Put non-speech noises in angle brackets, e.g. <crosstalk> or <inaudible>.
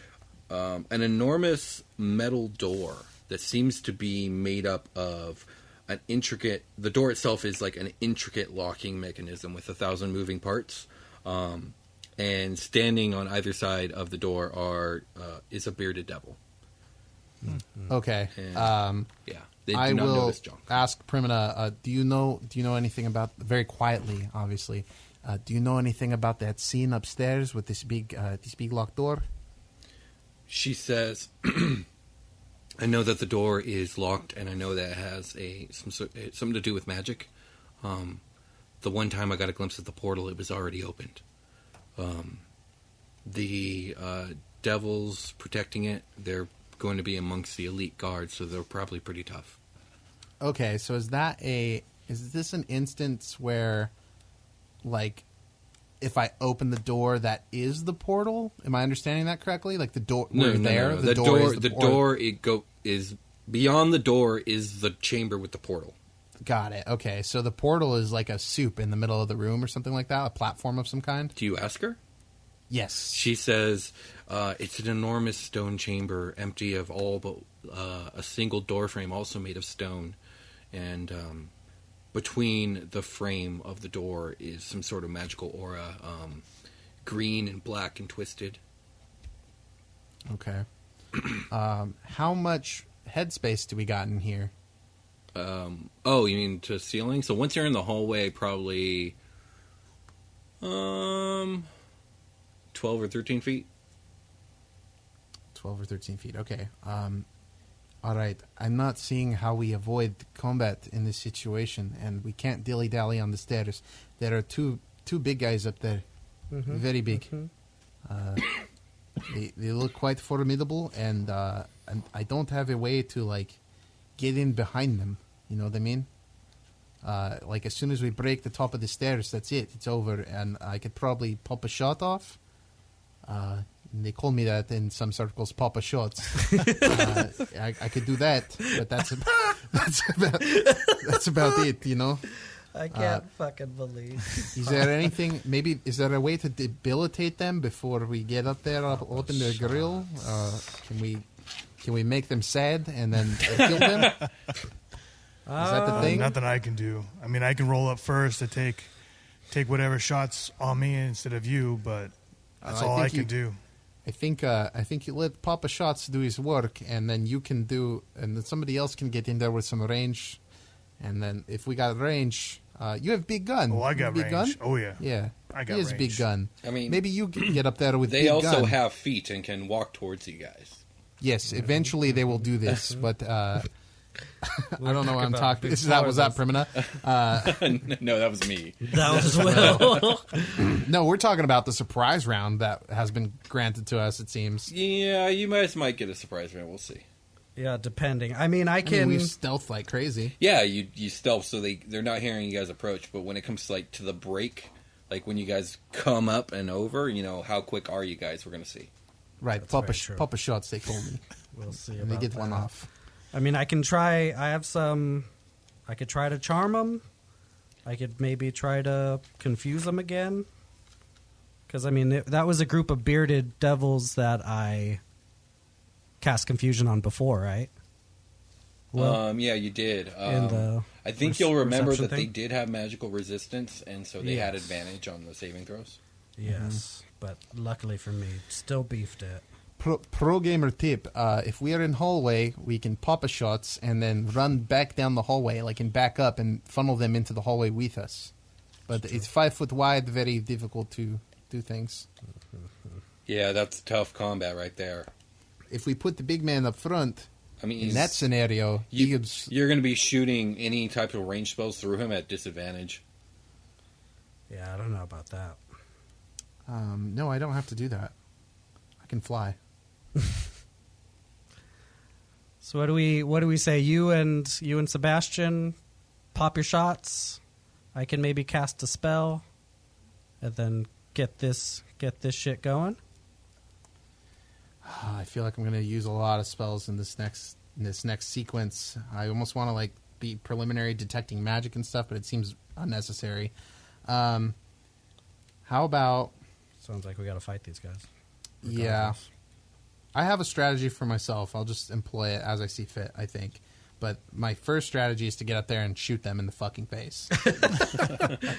I, um, an enormous metal door that seems to be made up of an intricate. The door itself is like an intricate locking mechanism with a thousand moving parts. Um, and standing on either side of the door are uh, is a bearded devil. Okay. And- Um, Hmm. Yeah, they do I not know will this junk. ask Primina. Uh, do you know? Do you know anything about? Very quietly, obviously. Uh, do you know anything about that scene upstairs with this big, uh, this big locked door? She says, <clears throat> "I know that the door is locked, and I know that it has a some sort- eh, something to do with magic. Um, the one time I got a glimpse of the portal, it was already opened. Um, the uh, devils protecting it, they're going to be amongst the elite guards, so they're probably pretty tough. Okay, so is that a is this an instance where like if I open the door that is the portal? Am I understanding that correctly? Like the door we're there, The, door, is the por- door it go is beyond the door is the chamber with the portal. Got it. Okay. So the portal is like a soup in the middle of the room or something like that, a platform of some kind? Do you ask her? Yes. She says, uh, "It's an enormous stone chamber, empty of all but uh, a single door frame, also made of stone, and um, between the frame of the door is some sort of magical aura, um, green and black and twisted. Okay. <clears throat> um, how much headspace do we got in here? Um, oh, you mean to ceiling? So once you're in the hallway, probably um, twelve or thirteen feet. 12 or 13 feet. Okay. Um, all right. I'm not seeing how we avoid combat in this situation, and we can't dilly dally on the stairs. There are two two big guys up there, very big. Uh, they, they look quite formidable, and uh, and I don't have a way to like get in behind them. You know what I mean? Uh, like as soon as we break the top of the stairs, that's it. It's over, and I could probably pop a shot off. Uh, and they call me that in some circles, Papa Shots. uh, I, I could do that, but that's about, <laughs> that's about that's about it. You know. I can't Uh, fucking believe. Is there anything? Maybe is there a way to debilitate them before we get up there, up, open their grill? Uh, can we can we make them sad and then kill them? Is that Uh, the thing? Nothing Um, I can do. I mean, I can roll up first to take take whatever shots on me instead of you, but that's Uh, I all I think can you- <laughs> do. I think uh, I think you let Papa Shots do his work, and then you can do, and then somebody else can get in there with some range, and then if we got range, uh, you have big gun. Oh, I You got big gun. range. Oh, yeah. yeah. I got he has big range. gun. I mean, maybe you can get up there with. They big also gun. have feet and can walk towards you guys. <laughs> Yes, eventually they will do this, but uh, <laughs> I don't know what I'm about talking. big This is that was that powers. Primina. no, that was me. <laughs> That was <laughs> Will. No, we're talking about the surprise round that has been granted to us. It seems. Yeah, you guys might get a surprise round. We'll see. yeah, depending. I mean, I I mean, can. we've stealth like crazy. Yeah, you you stealth so they they're not hearing you guys approach. But when it comes like to the break, like when you guys come up and over, you know how quick are you guys? We're gonna see. Right, That's Papa very sh true. Papa shots. They call <laughs> me, we'll see. and they about get one that. off. I mean, I can try. I have some. I could try to charm them. I could maybe try to confuse them again. Because, I mean, it, that was a group of bearded devils that I cast confusion on before, right? Well, um, yeah, you did. Um, in the I think rec- you'll remember reception that they thing? did have magical resistance, and so they had Yes. advantage on the saving throws. Yes. But luckily for me, still beefed it. Pro, pro gamer tip: uh, If we are in hallway, we can Papa shots and then run back down the hallway, like and back up and funnel them into the hallway with us. But it's five foot wide, very difficult to do things. Yeah, that's tough combat right there. If we put the big man up front, I mean, in that scenario, you, Gibbs, you're going to be shooting any type of range spells through him at disadvantage. Yeah, I don't know about that. um, no, I don't have to do that. I can fly. So what do we what do we say? You and you and Sebastian, pop your shots. I can maybe cast a spell, and then get this get this shit going. Ah, I feel like I'm going to use a lot of spells in this next in this next sequence. I almost want to like be preliminary detecting magic and stuff, but it seems unnecessary. Um, how about Sounds like we got to fight these guys. yeah? I have a strategy for myself. I'll just employ it as I see fit. I think. But my first strategy is to get up there and shoot them in the <laughs> fucking face.